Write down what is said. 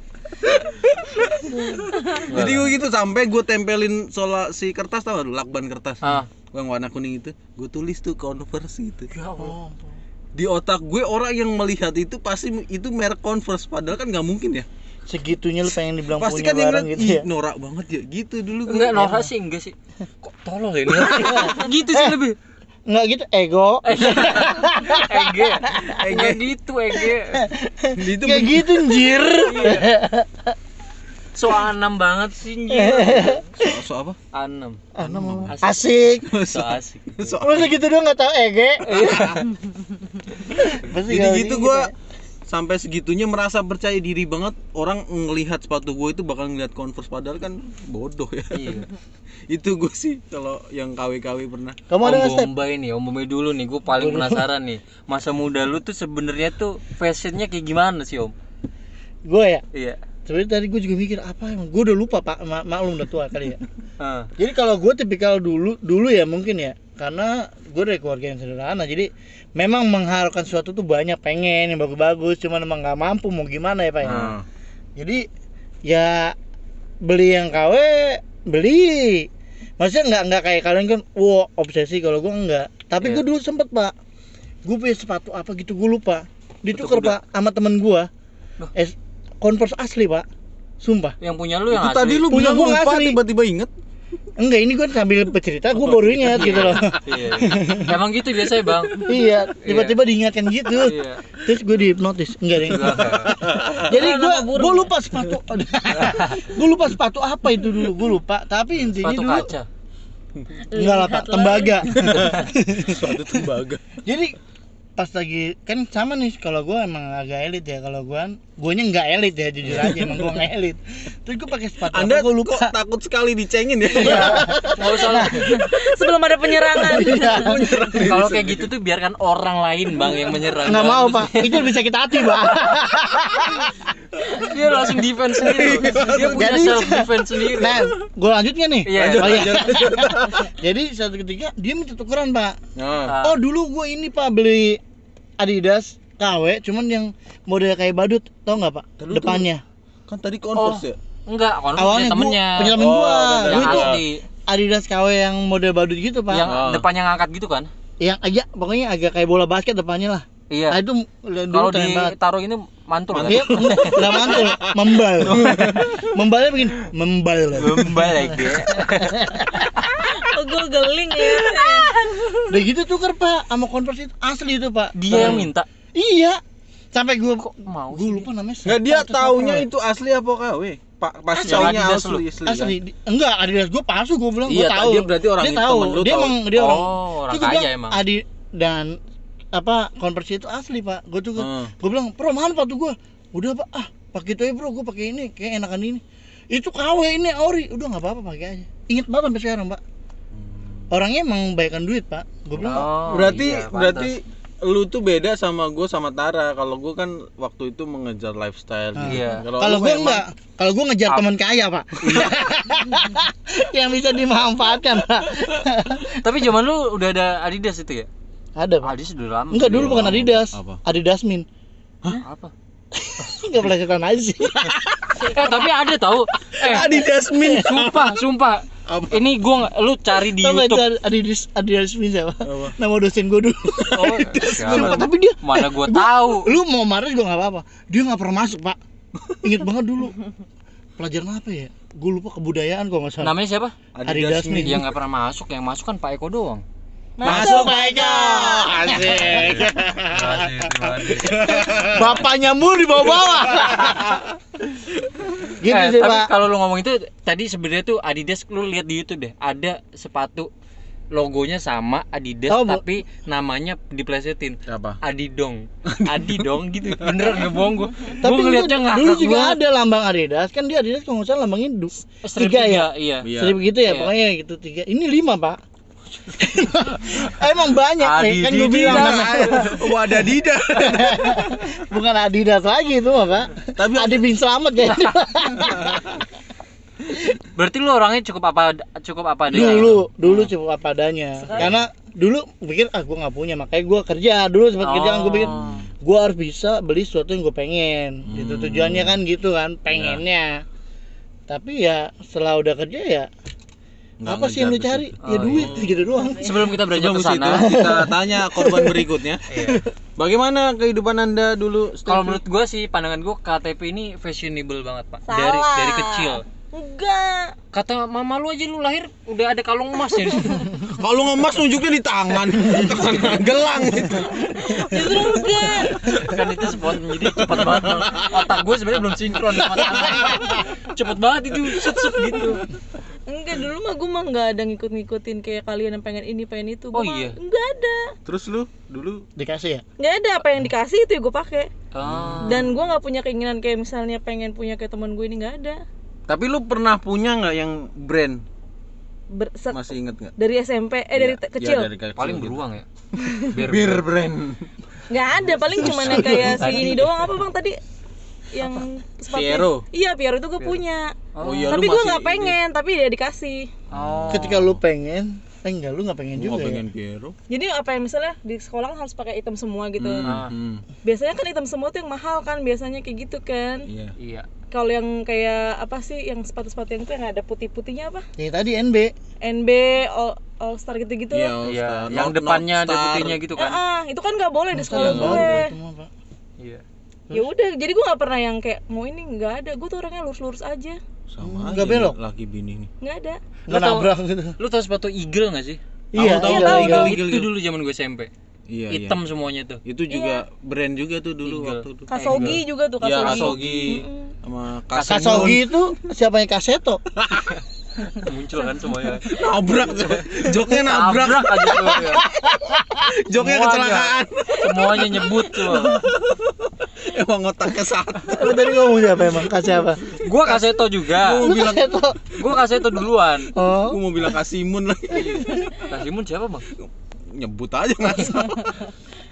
Jadi gue gitu sampai gue tempelin sola si kertas tau gak lu, lakban kertas. Ah. Yang warna kuning itu, gue tulis tuh Converse itu. Ya Allah. Di otak gue orang yang melihat itu pasti itu merek Converse padahal kan nggak mungkin ya. Segitunya lu pengen dibilang Pasti punya kan yang barang ngeliat, gitu "Ih, ya. norak banget ya gitu dulu gue. Enggak norak sih enggak sih. Kok tolol ya ini? Iya. gitu sih lebih. Enggak gitu, ego. Eh, Ege. Ege. Ege gitu Ege. Itu Kayak gitu anjir. So anem banget sih anjir. soal so apa? Anem. Asik. So asik. So Masa gitu doang nggak tahu ege. Iya. Pasti Jadi kalau ya. gitu ini gua sampai segitunya merasa percaya diri banget orang ngelihat sepatu gue itu bakal ngelihat Converse padahal kan bodoh ya. Iya. itu gue sih kalau yang KW-KW pernah. kita. Kamu Om ada nggak step? Bombay nih, Om Bombay dulu nih, gue paling penasaran nih Masa muda lu tuh sebenarnya tuh fashionnya kayak gimana sih Om? Gue ya. Iya Sebenarnya tadi gue juga mikir apa emang gue udah lupa pak Ma- maklum udah tua kali ya. Ah, Jadi kalau gue tipikal dulu dulu ya mungkin ya karena gue dari keluarga yang sederhana jadi memang mengharapkan sesuatu tuh banyak pengen yang bagus-bagus cuman emang nggak mampu mau gimana ya pak ya. Nah, Jadi ya beli yang KW beli maksudnya nggak nggak kayak kalian kan wow obsesi kalau gue nggak tapi Iya. gue dulu sempet pak gue punya sepatu apa gitu gue lupa ditukar kuda. pak sama temen gue Loh. es converse asli pak sumpah Yang punya lu yang asli Itu tadi lu Nah, Punya bilang gua lupa asli. tiba-tiba inget. enggak ini gue sambil bercerita gue baru ingat gitu loh Iya. Emang gitu biasanya bang iya tiba-tiba diingatkan gitu Iya terus gue dihipnotis enggak deh jadi gue gue lupa sepatu gue lupa sepatu apa itu dulu gue lupa tapi intinya Sepatu dulu kaca enggak lah pak Lihatlah. tembaga Sepatu tembaga. jadi pas lagi kan sama nih kalau gue emang agak elit ya kalau gue guanya nggak elit ya jujur aja emang gue nggak elit terus gue pakai sepatu apa Anda gue lupa kok takut sekali dicengin ya? Nggak usah lah Sebelum ada penyerangan. Iya. Kalau kayak gitu tuh biarkan orang lain bang yang menyerang nggak Bang. mau pak itu bisa kita hati pak Dia Iya, langsung defense sendiri Dia punya Iya, Jadi- self defense sendiri nah gue lanjut nggak nih Iya, Oh, iya. lanjut, jadi suatu ketika dia minta tukeran pak Ah, Nah, Oh dulu gue ini pak beli Adidas KW cuman yang model kayak badut tau nggak pak Dulu tuh- depannya kan tadi Converse ya? Enggak, kalau punya awalnya gue temennya punya temen Oh, gue ada Yang gue itu asli Adidas KW yang model badut gitu pak Yang yang, Ah. depannya ngangkat gitu kan agak Iya, pokoknya agak kayak bola basket depannya lah nah Iya itu dulu Kalau keren banget ditaruh ini mantul kan Iya, udah mantul, membal. Membalnya begini, membal. Gembal ya, lagi Oh, gue geling ya. Udah gitu tuker pak, sama converse itu asli itu pak. Dia yang minta Iya, sampai gue kok mau gue lupa namanya. Nggak dia siapa, taunya siapa. itu asli apa KW? Pak pas Asli. taunya Adidas lu. asli asli. asli di- enggak Adidas gue palsu gue bilang gue Iya, tahu dia berarti orang dia itu, tahu temen lu dia tahu. emang dia orang Oh, orang Terus gua kaya bilang, emang. Adi dan apa konversi itu asli pak gue tuh Hmm. gue bilang pro mana sepatu gue udah pak ah pakai itu aja bro gue pakai ini kayak enakan ini itu KW ini ori udah nggak apa-apa pakai aja inget banget sampai sekarang pak Hmm. orangnya emang baikan duit pak gue bilang Oh, berarti iya, pantas. berarti lu tuh beda sama gue sama Tara. Kalau gue kan waktu itu mengejar lifestyle. gitu. Iya. kalau lu gue Iya. memang- enggak kalau gue ngejar teman kaya pak yang bisa dimanfaatkan pak Tapi zaman lu udah ada Adidas itu ya? ada pak Adidas udah lama. enggak dulu bukan Adidas Apa? Adidas Min Apa? Enggak pelajaran aja sih. Eh, tapi ada tahu. Eh, Adidas Min. sumpah, sumpah. Apa? Ini gua nggak- lu cari di Tau gak itu YouTube. Adidas Adidas Min siapa? Apa? Nama dosen gue dulu. Oh, Sumpah, sialan. tapi dia Mana gua tahu. lu mau marah juga gak apa-apa. Dia gak pernah masuk, Pak. Ingat banget dulu. Pelajaran apa ya? Gue lupa kebudayaan kok enggak salah. Namanya siapa? Adidas Min. Min. Yang nggak pernah masuk, yang masuk kan Pak Eko doang. Masuk, Pak Eka. Asik. Bapak Bapaknya mulu di bawah-bawah. gitu eh, sih, tapi Pak. kalau lu ngomong itu tadi sebenarnya tuh Adidas lu lihat di YouTube deh, ada sepatu logonya sama Adidas Tahu, Bu. tapi namanya diplesetin. Apa? Adidong. Adidong gitu. Beneran gak bohong gua. Tapi gua ngeliatnya itu ngakak dulu juga banget. ada lambang Adidas, kan dia Adidas kalau nggak salah lambangnya du- Strip tiga ya. Iya. Iya. Seribu gitu Iya. ya, pokoknya gitu tiga. Ini lima pak. Emang banyak nih, kan gue bilang wadah dida bukan Adidas lagi itu mah, Pak. Tapi Adi bin ya. Slamet kayaknya. Berarti lu orangnya cukup apa cukup apa adanya? dulu, dulu cukup apa adanya. Karena dulu pikir ah gue nggak punya, makanya gue kerja dulu sempat kerja kan gue pikir Oh. gue harus bisa beli sesuatu yang gue pengen. Itu Hmm. tujuannya kan gitu kan, pengennya. Tapi ya setelah udah kerja ya apa sih yang lu cari? Ya Oh, duit gitu doang. Sebelum kita beranjak Sebelum ke itu sana, Iya. kita tanya korban berikutnya. Bagaimana kehidupan Anda dulu? Stevie? kalau menurut gua sih pandangan gua KTP ini fashionable banget, Pak. Salah. Dari dari kecil. Enggak. Kata mama lu aja lu lahir udah ada kalung emas ya. kalau ngemas nunjuknya di tangan, Tangan gelang itu. Justru enggak. kan itu spot jadi cepet banget Bang. otak gue sebenarnya belum sinkron sama tangan cepet banget itu set set gitu Enggak dulu mah gue mah enggak ada ngikut-ngikutin kayak kalian yang pengen ini, pengen itu. Oh, Gua mah iya. Enggak ada. Terus lu dulu Dikasih ya? Enggak ada apa yang dikasih itu ya gue pakai. Ah. Dan gue nggak punya keinginan kayak misalnya pengen punya kayak teman gue ini nggak ada. tapi lu pernah punya nggak yang brand? Ber- se- Masih inget nggak? dari SMP eh dari te- kecil Ya, dari kecil paling gitu. beruang ya Bir brand. nggak ada paling cuman yang kayak si ini doang apa bang tadi yang sepatu Piero. iya Piero itu gue punya Oh iya lu tapi gue masih nggak pengen tapi dia dikasih oh Ketika lu pengen, eh enggak lu nggak pengen juga Gua nggak ya? Oh, pengen Piero. jadi apa yang misalnya di sekolah kan harus pakai item semua gitu Hmm, hmm, biasanya kan item semua tuh yang mahal kan biasanya kayak gitu kan Iya. iya kalau yang kayak apa sih yang sepatu-sepatu yang tuh yang ada putih-putihnya apa Ya tadi NB. NB All, All Star gitu-gitu Iya, lah All iya Star. yang North- depannya North ada Star. putihnya gitu kan Ah, itu kan nggak boleh di Masa sekolah yang baru gue itu mah, Pak. iya ya udah jadi gue nggak pernah yang kayak mau ini nggak ada gue tuh orangnya lurus-lurus aja Sama Hmm, aja nggak belok? nih, Laki bini nih. nggak ada Nggak tau- nabrak gitu. lu tau sepatu eagle gak sih Iya, tahu, iya, tahu, iya. tahu. Eagle, itu eagle. dulu zaman gue SMP Iya, iya. hitam semuanya tuh Itu juga brand juga tuh dulu Eagle. waktu itu. Kasogi juga tuh Iya, Kasogi. Kasogi Mm-mm. sama Kasogi itu siapanya Kaseto? muncul kan semuanya nabrak joknya nabrak nabrak aja tuh ya. joknya Semuanya. kecelakaan semuanya nyebut tuh emang otaknya satu Lu tadi ngomong siapa emang? Kas siapa? gue kaseto juga Gua Lu bilang Kaseto. gue kaseto duluan Oh. gua mau bilang kasimun lagi kasimun siapa bang nyebut aja nggak Iya. salah.